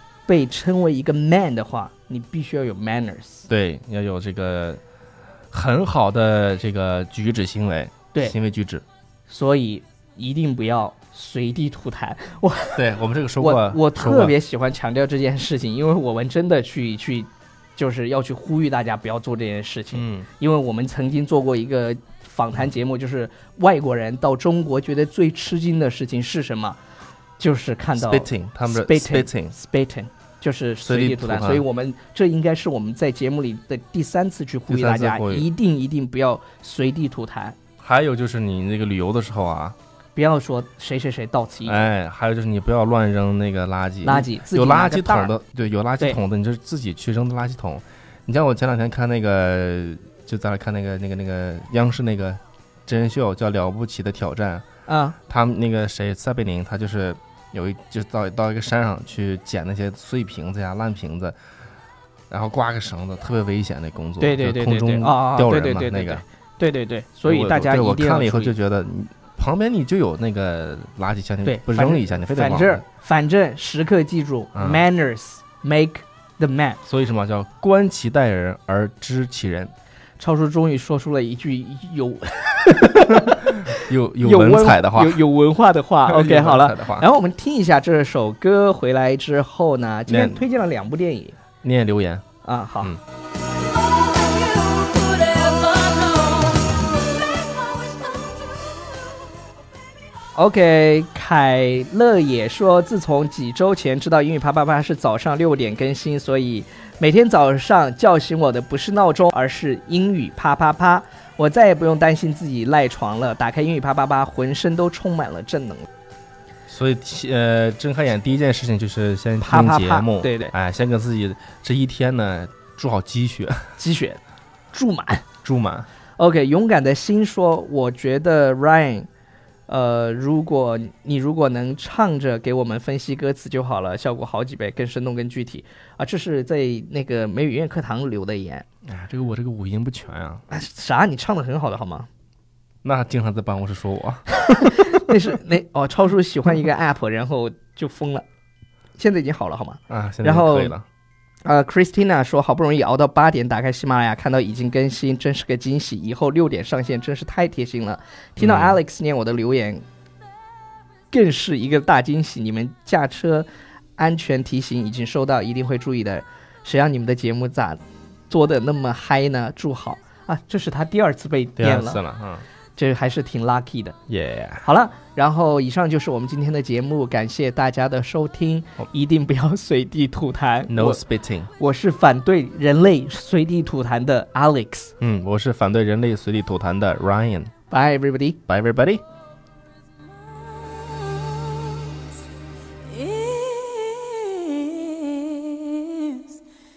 被称为一个 man 的话，你必须要有 manners。对，要有这个很好的这个举止行为，对行为举止。所以一定不要随地吐痰。我对我们这个说过我，我说过特别喜欢强调这件事情，因为我们真的去去就是要去呼吁大家不要做这件事情。嗯因为我们曾经做过一个访谈节目，就是外国人到中国觉得最吃惊的事情是什么？就是看到，spitting，他们的 spitting spitting， spitting，就是随地随地吐吐痰痰。所以我们这应该是我们在节目里的第三次去呼吁大第三家次呼，吁一定一定不要随地吐痰，还有就是你那个旅游的时候啊，不要说谁谁谁到此一举，哎，还有就是你不要乱扔那个垃圾，嗯垃圾自己有拿垃个圾袋桶儿，的，对，有垃圾对桶的，你就是自己去扔垃圾桶。你像我前两天看那个，就咱俩看那个那个那个央视那个真人秀叫《了不起的挑战》，啊，他们那个谁撒贝宁，他就是有一就是到到一个山上去捡那些碎瓶子呀、烂瓶子，然后挂个绳子，特别危险的工作，对对就对是空对对，中啊啊，吊对人对嘛对那对对个。对对对，所以我大家对一我定看要了以后注就意觉得你旁边你就有那个垃圾箱，你对不反扔正一下，你非得反往正反正时刻记住嗯 manners make the man。所以什么叫观其待人而知其人，超叔终于说出了一句有有有文采的话有。有文化的话。OK， 有好文了采，的话，然后我们听一下这首歌回来之后呢，今天那推荐了两部电影念留言，啊，好，嗯嗯。 OK，凯乐也说，自从几周前知道英语啪啪啪是早上六点更新，所以每天早上叫醒我的不是闹钟，而是英语啪啪啪。我再也不用担心自己赖床了，打开英语啪啪啪，浑身都充满了正能量。所以呃，睁开眼第一件事情就是先啪听啪节啪目，对对哎，先给自己这一天呢注好积雪， 积雪注满。注满。 OK，勇敢的心说，我觉得 Ryan，呃，如果你如果能唱着给我们分析歌词就好了，效果好几倍，更生动、更具体啊！这是在那个美语音乐课堂留的言。哎，这个我这个五音不全啊，啊啥？你唱的很好的好吗？那经常在办公室说我，那是那哦，超叔喜欢一个 app，然后就疯了。现在已经好了好吗？啊，现在然后可以了。呃，Christina 说，好不容易熬到八点，打开喜马拉雅，看到已经更新，真是个惊喜。以后六点上线，真是太贴心了。听到嗯 Alex 念我的留言，更是一个大惊喜。你们驾车安全提醒已经收到，一定会注意的。谁让你们的节目咋做的那么嗨呢？祝好啊！这是他第二次被第念二次了，了，嗯，这还是挺 lucky 的。耶，好了，然后以上就是我们今天的节目，感谢大家的收听好，一定不要 随地吐痰。 No 我 spitting。我是反对人类随地吐痰的 Alex。嗯，我是反对人类随地吐痰的 Ryan。 Bye everybody. Bye everybody.